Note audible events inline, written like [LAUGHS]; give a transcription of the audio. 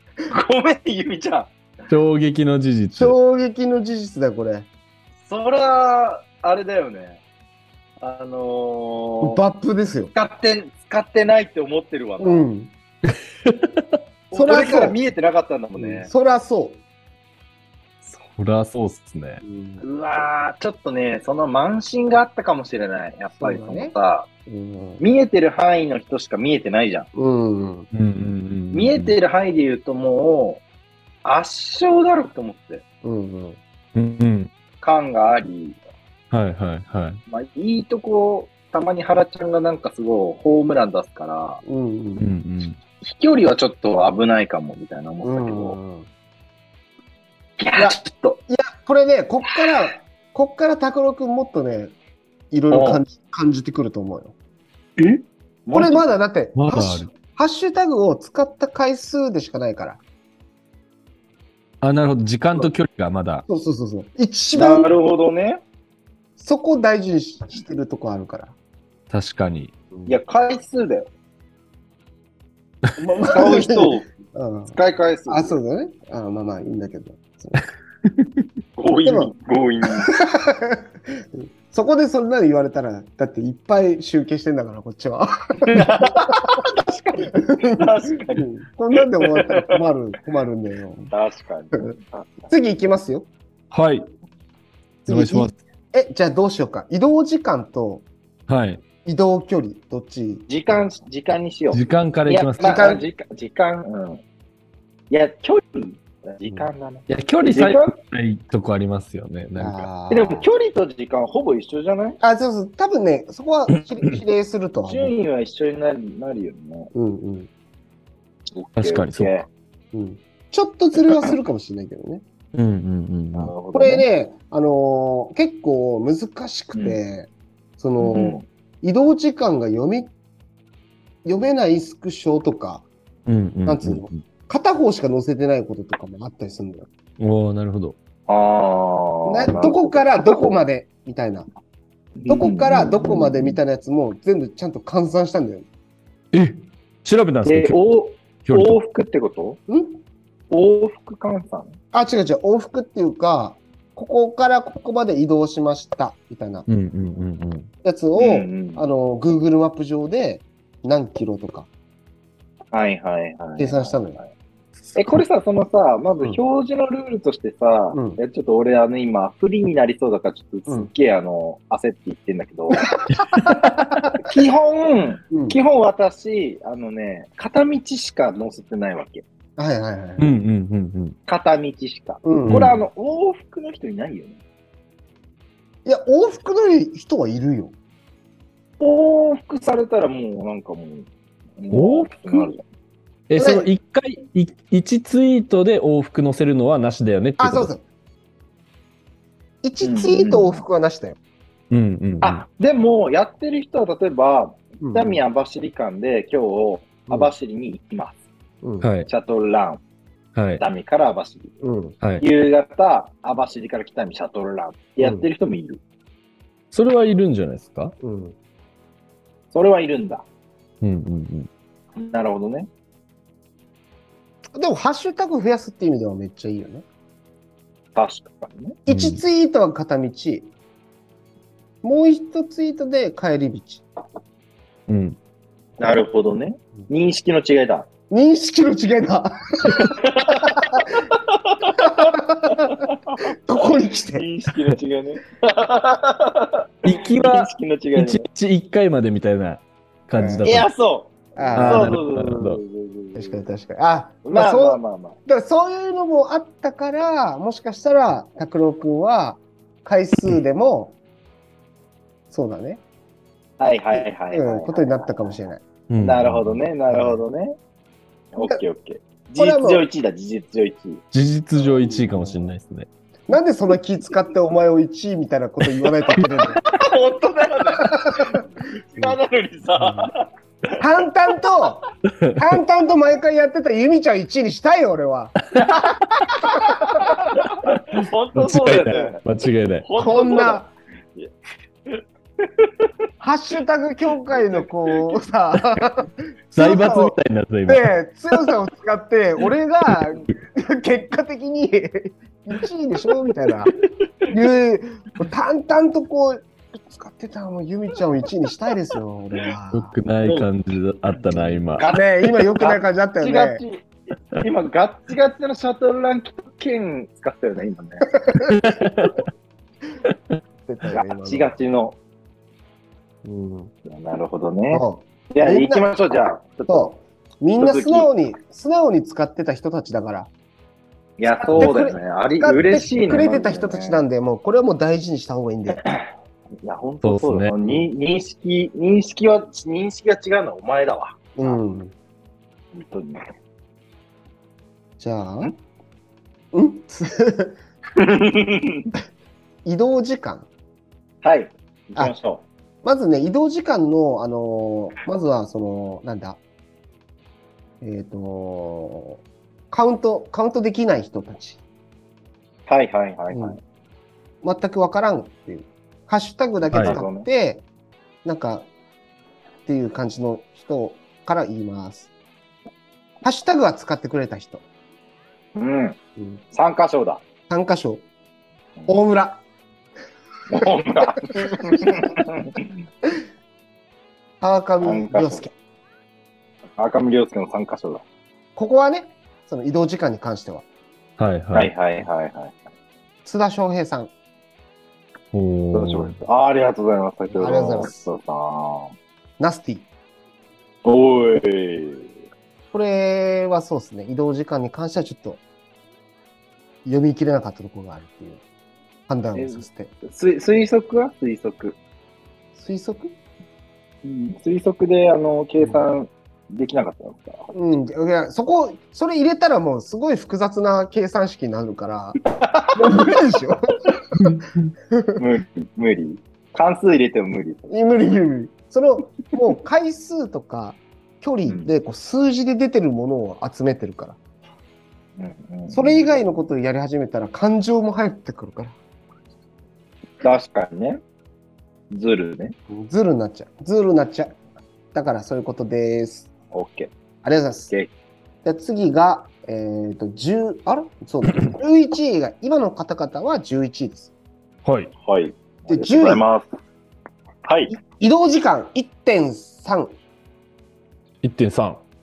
ごめん、ユミちゃん。衝撃の事実。衝撃の事実だ、これ。そりゃ、あれだよね。あのー、バップですよ。使って、使ってないって思ってるわな。 [LAUGHS] うん。そそりゃそうれから見えてなかったんだもんね。そらそそりゃそうっすねう。。うんうわー、ちょっとね、その慢心があったかもしれない。やっぱりそそうだのねさ、うん見えてる範囲の人しか見えてないじゃん。うん。うんうんうん。見えてる範囲で言うともう、圧勝だろうと思って。うん。うんうん。感があり、はいはいはい。まあ、いいとこ、たまに原ちゃんがなんかすごいホームラン出すから、うん。うんうんうん。飛距離はちょっと危ないかもみたいな思ってたけど、うんいや、ちょっと、これね、こっから、こっから拓郎くんもっとね、いろいろ感じ感じてくると思うよ。これまだだって、まだハッあシュる。ハッシュタグを使った回数でしかないから。あ、なるほど。時間と距離がまだ。そうそうそうそう。一な番るほどね。そこ大事にししてるとこあるから。確かに。いや、回数だよ。使う人をうん、使い返す。あ、そうだね。あまあまあいいんだけど。 [LAUGHS] 強で引もに、強引に。 [LAUGHS] そこでそんなの言われたら、だっていっぱい集計してんだから、こっちは。確かに。こんなんで終わったら困る、困るんだよ。確かに。次行きますよ。はい。お次願いします。え、じゃあどうしようか。移動時間とはい。移動距離、どっち時間、時間にしよう。時間からいきます。いや時まあ間時間、時間。うん。いや、距離。時間だね。いや、距離時最間ないとこありますよね。なんか。あーえでも、距離と時間ほぼ一緒じゃないあ、そうそう。多分ね、そこは比比例するとは [LAUGHS] 思う。順位は一緒になるなるよね。うんうん確かにそうオッケーオッケうん。ちょっとずれはするかもしれないけどね。うんうんーなるほどこれ、ね、あのー結構難しくて、その、うん移動時間が読み、読めないスクショとか、うんうんうん。なんつうの片方しか載せてないこととかもあったりするんだよ。おおなるほど。あーななるほどこからどこまでみたいな。どこからどこまでみいたいなやつも全部ちゃんと換算したんだよ。え調べたんでえすか、お距離と往復ってことん往復換算あ、違う違う。往復っていうか、ここからここまで移動しました。みたいなうんうんうんうん。やつを、うんうんあの、Google マップ上で何キロとか。はいはいはい。計算したのよ。え、これさ、そのさ、まず表示のルールとしてさ、うんえちょっと俺、あの、今、不利になりそうだから、ちょっとすっげえ、あの、焦って言ってんだけど、 [LAUGHS] 基本、うん基本私、あのね、片道しか乗せてないわけ。はいはいはい。うんうんうんうん。片道しか。うんこれ、はあの、往復の人いないよね。いや、往復の人はいるよ。往復されたらもう、なんかもう、もう往復なるよえ、それその一回、い一ツイートで往復載せるのはなしだよねっていあ、そううそこう。1ツイート往復はなしだよ。と。うんうんうん。あ、でも、やってる人は、例えば、うん北見網走間で、今日、網走に行きます。うんはいシャトルラン、はい北見から網走。うん。はい。夕方、網走から北見シャトルランってやってる人もいる。それはいるんじゃないですかうん。それはいるんだ。うんうんうん。なるほどね。でも、ハッシュタグ増やすっていう意味ではめっちゃいいよね。確かにね。うん1ツイートは片道、もう1ツイートで帰り道。うん。なるほどね。認識の違いだ。認識の違い [LAUGHS] だ。どこに来て。認識の違いね。行き認は識の違い1ね。日1回までみたいな感じだいと。や、そう。ああそうーそうそうそうそあ、う確そかにう確かに。あ、ままああそう、まあまあまあ。だからそういうのもあったから、もしかしたら、拓郎くんは、回数でも、そうだね。はいはいはいはい、うん、ことになったかもしれない。うんなるほど。ね、なるほどね。オッケーオッケー。こ事れはもう実上1位だ、事実上1位。 [LAUGHS] 事実上1位かもしれないですね。なんでそんな気使ってお前を1位みたいなこと言わないといけないんだよ。 [LAUGHS] 本当だよね。なのにさ、淡々と、淡々と毎回やってたユミちゃん1位にしたいよ、俺は。本間当そうだ違よいなねい。。間違いない。本当こんそうだ。 [LAUGHS] な。ハッシュタグ協会のこうさ、財閥みたいになった今。で強さを使って、俺が結果的に1位でしょみたいな、いう、淡々とこう、使ってたもうユミちゃんを1位にしたいですよ、俺は。よくない感じだあったな、今。ね今よくない感じだったよガッね。チガチ。今、ガッチガチのシャトルランキット剣使ったよね、 [LAUGHS] 今ね。ガッチガチの。うんなるほどね。そじゃあ、みんな行きましょう、じゃあ。ちょうっと。そうみんな素直に、素直に使ってた人たちだから。いや、そうだよね。あり、使って嬉しいね。くれてた人たちなだ。んで、もうこれはもう大事にした方がいいんで。いや、本当そうだよ。そうっすに認識、認識は、認識が違うのはお前だわ。うん。本当に。じゃあ、んん移動時間。はい。行きましょまずね、移動時間の、あのーまずは、その、なんだ、えっ、とカウント、カウントできない人たち。う。はいはいはいはうい。ん全くわからんっていう。ハッシュタグだけ使はって、なんか、っていう感じの人から言います。ハッシュタグは使ってくれた人。うん。三箇所だ。参加賞。大村。ホームラ川上良介。ン。赤身亮介の三箇所ここはね、その移動時間に関しては。はいだ。ははいい。はいはいはい。津田翔平さん。おどうしよーうあーありがとうございます。先ほどのありがとうございますそうさんナスティ。おーい。これはそうですね。移動時間に関してはちょっと読み切れなかったところがあるっていう判断をさせて。推推測は推測。推測推測で、あの、計算できなかったの [LAUGHS] か。うん。いや、そこ、それ入れたらもうすごい複雑な計算式になるから、もう無理でしょ無理、無理。関数入れても無理。無理無理無理。その、もう回数とか距離でこう数字で出てるものを集めてるから。うんうんそれ以外のことをやり始めたら感情も入ってくるから。確かにね。ズルね。ズルになっちゃう。ズルになっちゃう。だからそういうことです。オッケー。ありがとう OK ございます。じゃあ次が、えっ、と、10、あれそう [LAUGHS] だ、11位が、今の方々は11位です。はい。はい。でありがとうございます。はい。移動時間1.3。 1.3。